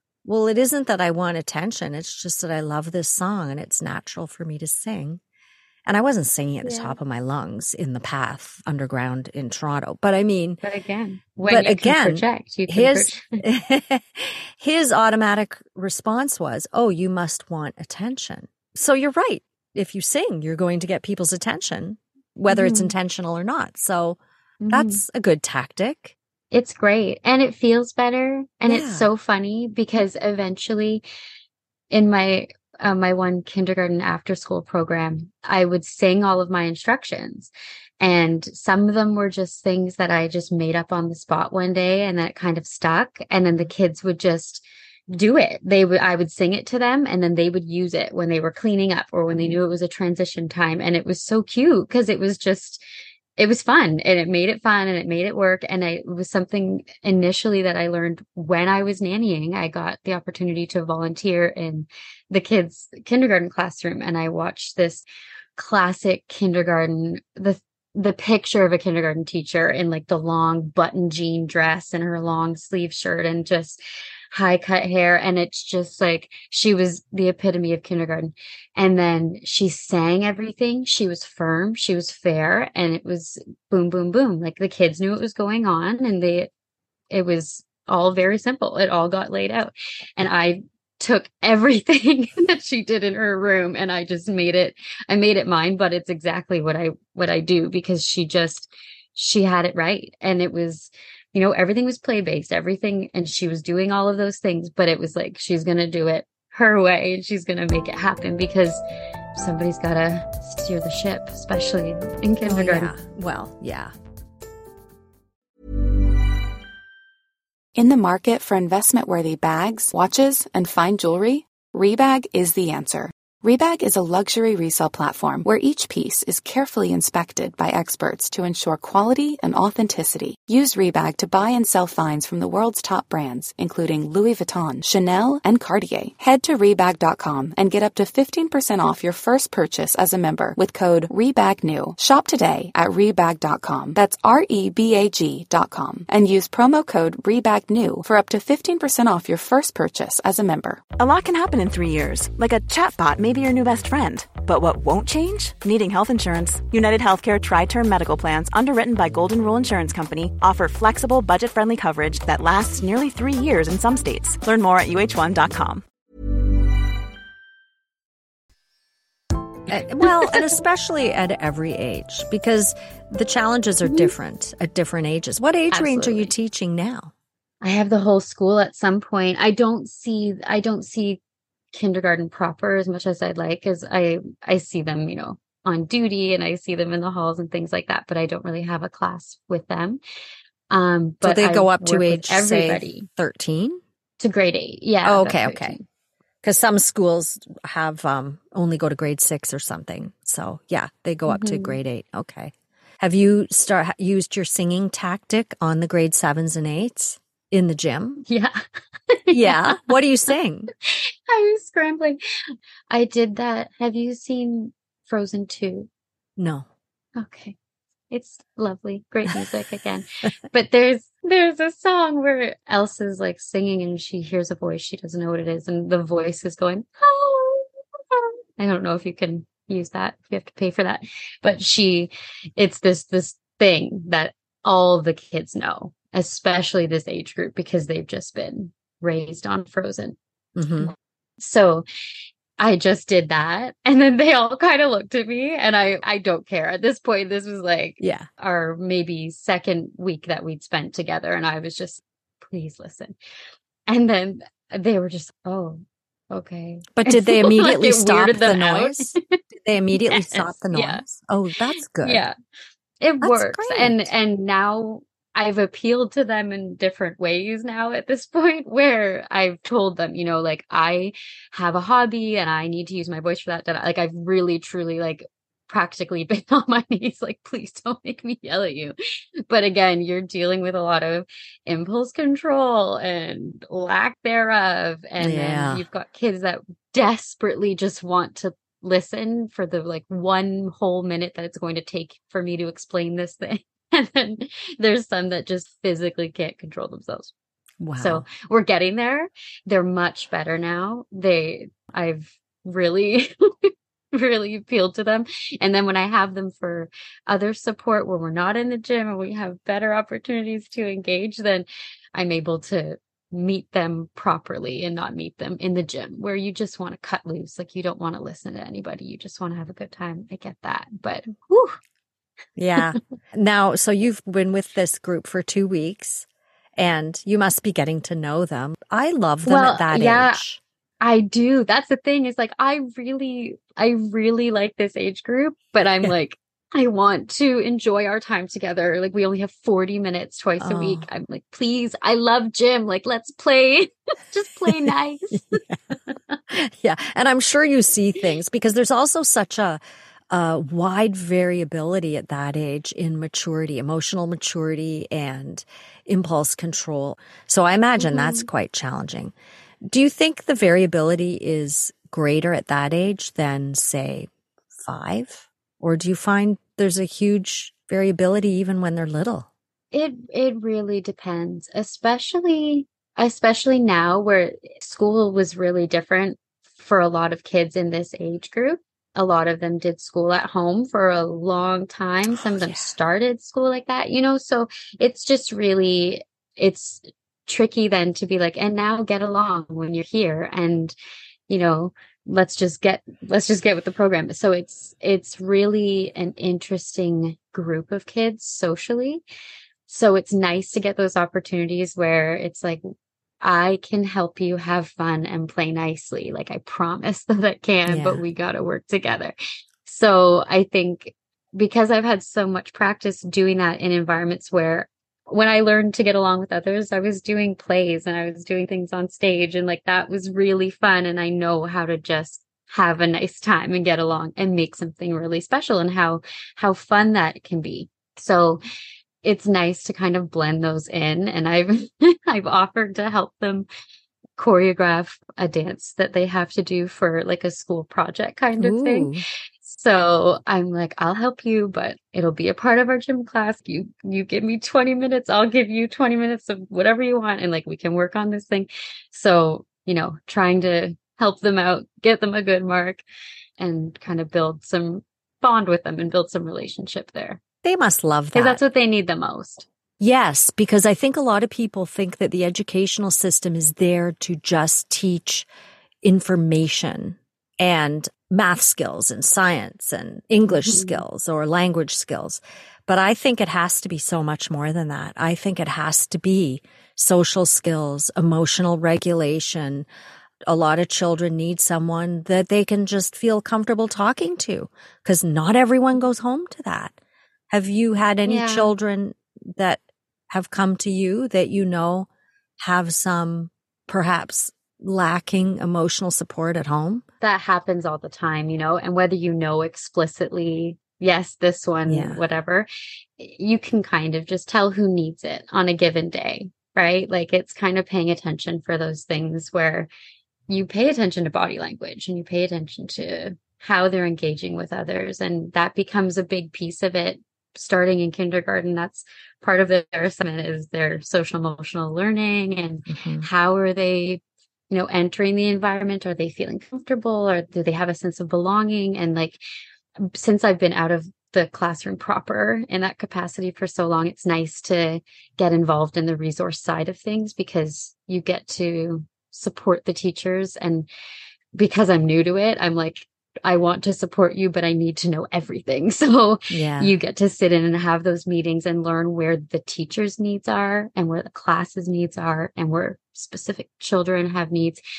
well, it isn't that I want attention. It's just that I love this song and it's natural for me to sing. And I wasn't singing at the yeah. top of my lungs in the path underground in Toronto. But I mean, but again, but again, project, his, his automatic response was, Oh, you must want attention. So you're right. If you sing, you're going to get people's attention, whether mm-hmm. it's intentional or not. So mm-hmm. that's a good tactic. It's great and it feels better and Yeah. it's so funny because eventually in my uh, my one kindergarten after school program, I would sing all of my instructions. And some of them were just things that I just made up on the spot one day and that kind of stuck. And then the kids would just do it. They would, I would sing it to them and then they would use it when they were cleaning up or when they knew it was a transition time. And it was so cute because it was just, it was fun and it made it fun and it made it work. And I, it was something initially that I learned when I was nannying. I got the opportunity to volunteer in the kids' kindergarten classroom and I watched this classic kindergarten, the the picture of a kindergarten teacher in like the long button jean dress and her long sleeve shirt and just high cut hair and it's just like she was the epitome of kindergarten. And then she sang everything. She was firm. She was fair. And it was boom boom boom. Like the kids knew what was going on and they it was all very simple. It all got laid out. And i took everything that she did in her room and i just made it i made it mine but it's exactly what i what i do because she just she had it right. And it was you know everything was play based everything and she was doing all of those things but it was like she's going to do it her way and she's going to make it happen because somebody's got to steer the ship especially in kindergarten Oh, yeah. Well, yeah. In the market for investment worthy bags, watches, and fine jewelry, Rebag is the answer. Rebag is a luxury resale platform where each piece is carefully inspected by experts to ensure quality and authenticity. Use Rebag to buy and sell finds from the world's top brands, including Louis Vuitton, Chanel, and Cartier. Head to Rebag.com and get up to 15% off your first purchase as a member with code REBAGNEW. Shop today at Rebag.com. That's R E B A G.com. And use promo code REBAGNEW for up to 15% off your first purchase as a member. A lot can happen in three years, like a chatbot may be your new best friend. But what won't change? Needing health insurance. United Healthcare Tri Term Medical Plans, underwritten by Golden Rule Insurance Company, offer flexible, budget friendly coverage that lasts nearly three years in some states. Learn more at uh1.com. Uh, well, and especially at every age, because the challenges are different at different ages. What age range are you teaching now? I have the whole school at some point. I don't see I don't see kindergarten proper as much as I'd like as I I see them, you know, on duty and I see them in the halls and things like that, but I don't really have a class with them. Um So but they I go up to age say, everybody 13? to grade 8. Yeah. Oh, okay, okay. Because some schools have um, only go to grade six or something. So yeah, they go up to Mhm. grade eight. Okay. Have you start used your singing tactic on the grade sevens and eights in the gym? Yeah. Yeah. what do you sing? I'm scrambling. I did that. Have you seen Frozen 2? No. Okay. It's lovely. Great music again. but there's there's a song where Elsa's like singing and she hears a voice. She doesn't know what it is. And the voice is going, "Oh." I don't know if you can use that, if you have to pay for that. But she it's this this thing that all the kids know, especially this age group, because they've just been raised on Frozen. hmm So I just did that. And then they all kind of looked at me and I, I don't care. At this point, this was like Yeah. our maybe second week that we'd spent together. And I was just, please listen. And then they were just, oh, okay. But did they immediately it stop the noise? Did they immediately Yes, stop the noise? yeah. Oh, that's good. Yeah. It That's works. And and now I've appealed to them in different ways now at this point where I've told them, you know, like I have a hobby and I need to use my voice for that. Like I've really truly like practically been on my knees like please don't make me yell at you. But again, you're dealing with a lot of impulse control and lack thereof and Yeah. then you've got kids that desperately just want to listen for the like one whole minute that it's going to take for me to explain this thing. And then there's some that just physically can't control themselves. Wow. So we're getting there. They're much better now. They, I've really, really appealed to them. And then when I have them for other support where we're not in the gym and we have better opportunities to engage, then I'm able to meet them properly and not meet them in the gym where you just want to cut loose. Like you don't want to listen to anybody. You just want to have a good time. I get that. But whew, yeah. Now, so you've been with this group for two weeks. and you must be getting to know them. I love them Well, at that yeah. age. I do. That's the thing is like, I really, I really like this age group, but I'm like, I want to enjoy our time together. Like, we only have 40 minutes twice a week. Oh. I'm like, please, I love gym. Like, let's play. Just play nice. yeah. And I'm sure you see things because there's also such a, a wide variability at that age in maturity, emotional maturity and impulse control. So I imagine mm-hmm. that's quite challenging. Do you think the variability is greater at that age than say five? Or do you find there's a huge variability even when they're little? It it really depends, especially especially now where school was really different for a lot of kids in this age group. A lot of them did school at home for a long time. Some Oh, of them yeah. started school like that, you know, so it's just really it's tricky then to be like and now get along when you're here and you know let's just get let's just get with the program so it's it's really an interesting group of kids socially so it's nice to get those opportunities where it's like i can help you have fun and play nicely like i promise that i can but we got to work together so i think because i've had so much practice doing that in environments where when I learned to get along with others, I was doing plays and I was doing things on stage and like that was really fun. And I know how to just have a nice time and get along and make something really special and how, how fun that can be. So it's nice to kind of blend those in. And I've, I've offered to help them choreograph a dance that they have to do for like a school project kind of thing. So I'm like, I'll help you, but it'll be a part of our gym class. You you give me 20 minutes, I'll give you 20 minutes of whatever you want, and like we can work on this thing. So, you know, trying to help them out, get them a good mark, and kind of build some bond with them and build some relationship there. They must love that. Because that's what they need the most. Yes, because I think a lot of people think that the educational system is there to just teach information and math skills and science and English Mhm. skills or language skills. But I think it has to be so much more than that. I think it has to be social skills, emotional regulation. A lot of children need someone that they can just feel comfortable talking to because not everyone goes home to that. Have you had any Yeah. children that have come to you that you know have some perhaps lacking emotional support at home? That happens all the time, you know, and whether you know explicitly, yes, this one, Yeah. whatever, you can kind of just tell who needs it on a given day, right? Like it's kind of paying attention for those things where you pay attention to body language and you pay attention to how they're engaging with others. And that becomes a big piece of it starting in kindergarten. That's part of their assessment is their social emotional learning and mm-hmm. how are they you know entering the environment? Are they feeling comfortable? Or do they have a sense of belonging? And like since i've been out of the classroom proper in that capacity for so long it's nice to get involved in the resource side of things because you get to support the teachers. And because i'm new to it i'm like i want to support you but i need to know everything so Yeah. you get to sit in and have those meetings and learn where the teachers' needs are and where the classes' needs are and where specific children have needs.